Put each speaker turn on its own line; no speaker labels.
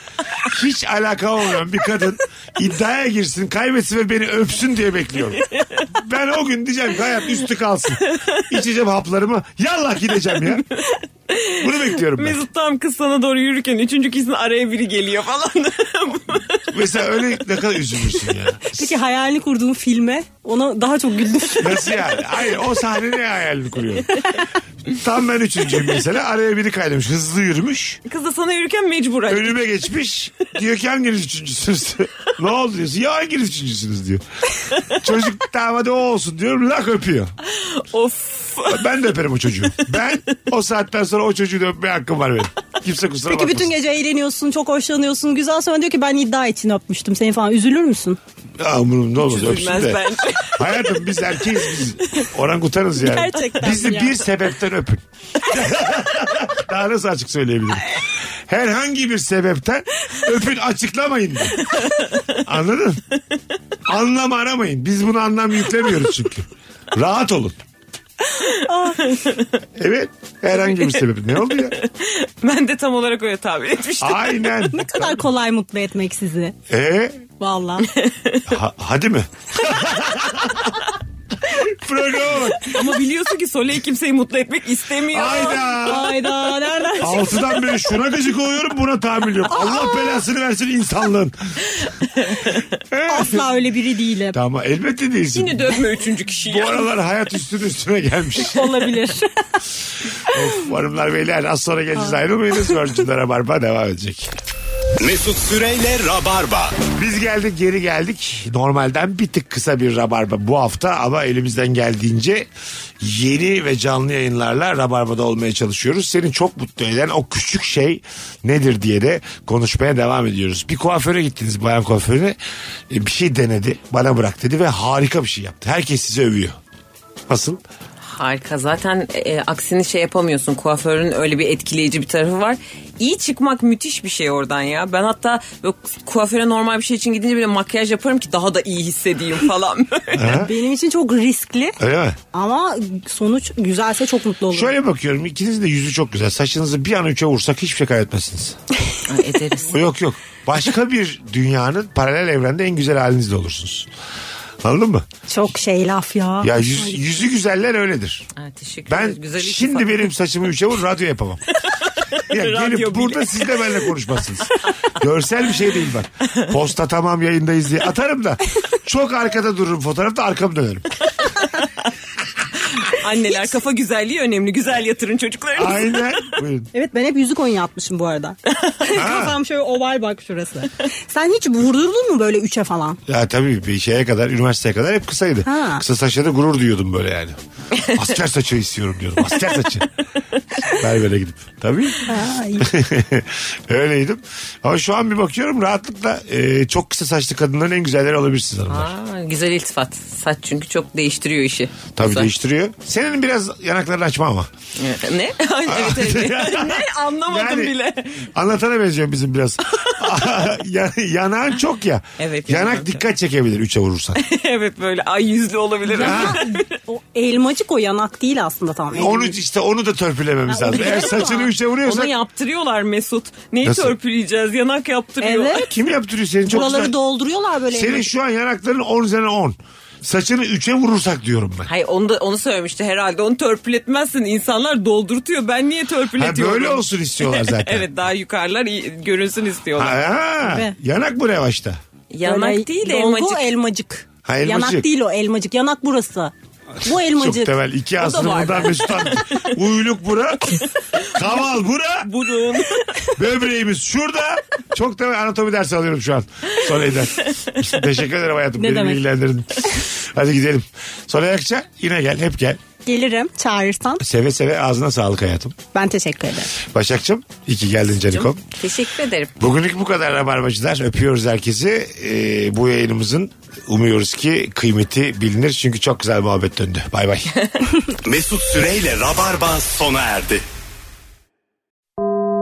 hiç alaka olmayan bir kadın iddiaya girsin, kaybetsin ve beni öpsün diye bekliyorum. Ben o gün diyeceğim ki hayat üstü kalsın. İçeceğim haplarımı. Yallah gideceğim ya. Bunu bekliyorum ben.
Mesut tam kız sana doğru yürürken üçüncü kişinin araya biri geliyor falan.
Mesela öyle ne kadar üzülürsün ya.
Peki hayalini kurduğun filme ona daha çok güldüm.
Nasıl yani? Hayır o sahne ne hayalini kuruyor? Tam ben üçüncüyüm mesela. Araya biri kaynamış. Hızlı yürümüş.
kız da sana yürürken mecbur. Hani
Önüme geçmiş. Diyor ki hanginiz üçüncüsünüz? ne oldu diyorsun? Ya hanginiz üçüncüsünüz diyor. Çocuk damadı o olsun diyorum. Lak öpüyor.
of.
Ben de öperim o çocuğu. Ben o saatten sonra o çocuğu da öpmeye hakkım var benim. Kimse kusura
Peki
bakmasın.
bütün gece eğleniyorsun, çok hoşlanıyorsun. Güzel sonra diyor ki ben iddia için öpmüştüm seni falan. Üzülür müsün?
Aa, umurum ne olur öpsün
Üzülmez
de.
bence.
Hayatım biz erkeğiz biz. Orangutanız yani.
Gerçekten
Bizi
ya.
bir sebepten öpün. Daha nasıl açık söyleyebilirim? Herhangi bir sebepten öpün açıklamayın. de. Anladın? Anlam aramayın. Biz bunu anlam yüklemiyoruz çünkü. Rahat olun. evet. Herhangi bir sebep. Ne oldu ya?
Ben de tam olarak öyle tabir etmiştim.
Aynen.
Ne kadar kolay mutlu etmek sizi.
Ee,
Vallahi.
ha- hadi mi? Programa bak.
Ama biliyorsun ki Soleil kimseyi mutlu etmek istemiyor.
Hayda.
Hayda nereden?
Altıdan beri şuna gıcık oluyorum buna tahammül yok. Allah belasını versin insanlığın.
Asla öyle biri değilim.
Tamam elbette değilsin.
Yine dövme üçüncü kişiyi.
Bu aralar hayat üstüne üstüne gelmiş.
Olabilir.
of, hanımlar beyler az sonra geleceğiz ayrılmayınız. Virgin'de Rabarba devam edecek.
Mesut Süreyle Rabarba.
Biz geldik geri geldik. Normalden bir tık kısa bir Rabarba bu hafta ama elimizden geldiğince yeni ve canlı yayınlarla Rabarba'da olmaya çalışıyoruz. Senin çok mutlu eden o küçük şey nedir diye de konuşmaya devam ediyoruz. Bir kuaföre gittiniz bayan kuaförüne E, bir şey denedi bana bırak dedi ve harika bir şey yaptı. Herkes sizi övüyor. Nasıl?
Harika zaten e, aksini şey yapamıyorsun kuaförün öyle bir etkileyici bir tarafı var. İyi çıkmak müthiş bir şey oradan ya. Ben hatta böyle kuaföre normal bir şey için gidince bile makyaj yaparım ki daha da iyi hissedeyim falan.
Benim için çok riskli
Öyle mi?
ama sonuç güzelse çok mutlu olurum.
Şöyle bakıyorum ikinizin de yüzü çok güzel. Saçınızı bir an üçe vursak hiçbir şey kaybetmezsiniz.
Ay, ederiz.
Yok yok. Başka bir dünyanın paralel evrende en güzel halinizde olursunuz. Anladın mı?
Çok şey laf ya.
Ya yüz- yüzü güzeller öyledir.
Ha, teşekkür
Ben
ederiz. Güzel
şimdi
iltifat.
benim saçımı üçe vur radyo yapamam. Ya
Radyo
gelip
bile.
burada siz de benimle konuşmazsınız. Görsel bir şey değil bak. Posta tamam yayındayız diye atarım da çok arkada dururum fotoğrafta arkamı dönerim.
Anneler kafa güzelliği önemli. Güzel yatırın çocuklarınızı.
Aynen. Buyurun.
Evet ben hep yüzük oyunu atmışım bu arada. Kafam şöyle oval bak şurası. Sen hiç vurdurdun mu böyle üçe falan?
Ya tabii bir şeye kadar, üniversiteye kadar hep kısaydı.
Ha.
Kısa saçla da gurur duyuyordum böyle yani. Asker saçı istiyorum diyordum. Asker saçı. Berbere gidip. Tabii.
Ay.
Öyleydim. Ama şu an bir bakıyorum rahatlıkla e, çok kısa saçlı kadınların en güzelleri olabilirsiniz hanımlar.
Aa, güzel iltifat. Saç çünkü çok değiştiriyor işi.
Tabii
Güzel.
değiştiriyor. Senin biraz yanaklarını açma ama.
Ne? Ay, evet, evet. ne? Anlamadım
Yani
bile.
Anlatana benziyor bizim biraz. Ya- Yanağın çok ya.
Evet,
Yanak
yanağım çok.
dikkat çekebilir üçe vurursan.
evet böyle ay yüzlü olabilirim.
Ha.
o elmacık o yanak değil aslında tam.
onu işte onu da törpülememiz
Ha,
lazım. Eğer
olabilir ama
saçını üçe
Ona
vuruyorsak
yaptırıyorlar Mesut. Neyi
Nasıl?
törpüleyeceğiz? Yanak yaptırıyorlar.
Evet.
kim yaptırıyor senin çok
Buraları
güzel.
dolduruyorlar böyle.
Senin
elmacık.
şu an yanakların 10 üzerine 10. Saçını 3'e vurursak diyorum ben.
Hayır onu, da, onu söylemişti herhalde. Onu törpületmezsin. İnsanlar doldurtuyor. Ben niye
Ha,
törpületiyorum?
böyle olsun istiyorlar zaten.
evet daha yukarılar iyi- görünsün istiyorlar.
Ha,
Tabii.
yanak bu ne başta?
Böyle
Yanak değil
dolgu
elmacık.
elmacık.
Ha, elmacık.
Yanak değil o elmacık. Yanak burası. Bu elmacık.
Çok temel. İki
O da
aslında
var.
buradan Mesut abi. Uyluk bura. Kaval bura.
Burun.
Böbreğimiz şurada. Çok temel anatomi dersi alıyorum şu an. Sonrayden. Teşekkür ederim hayatım.
Ne
Beni
demek.
bilgilendirdin. Hadi gidelim. Sonra Akça yine gel. Hep gel.
Gelirim çağırırsan.
Seve seve ağzına sağlık hayatım.
Ben teşekkür ederim.
Başakçım iyi ki geldin Canikom.
Teşekkür ederim.
Bugünlük bu kadar Rabarbacılar. Öpüyoruz herkesi. Ee, bu yayınımızın umuyoruz ki kıymeti bilinir. Çünkü çok güzel muhabbet döndü. Bay bay.
Mesut Süreyle Rabarba sona erdi.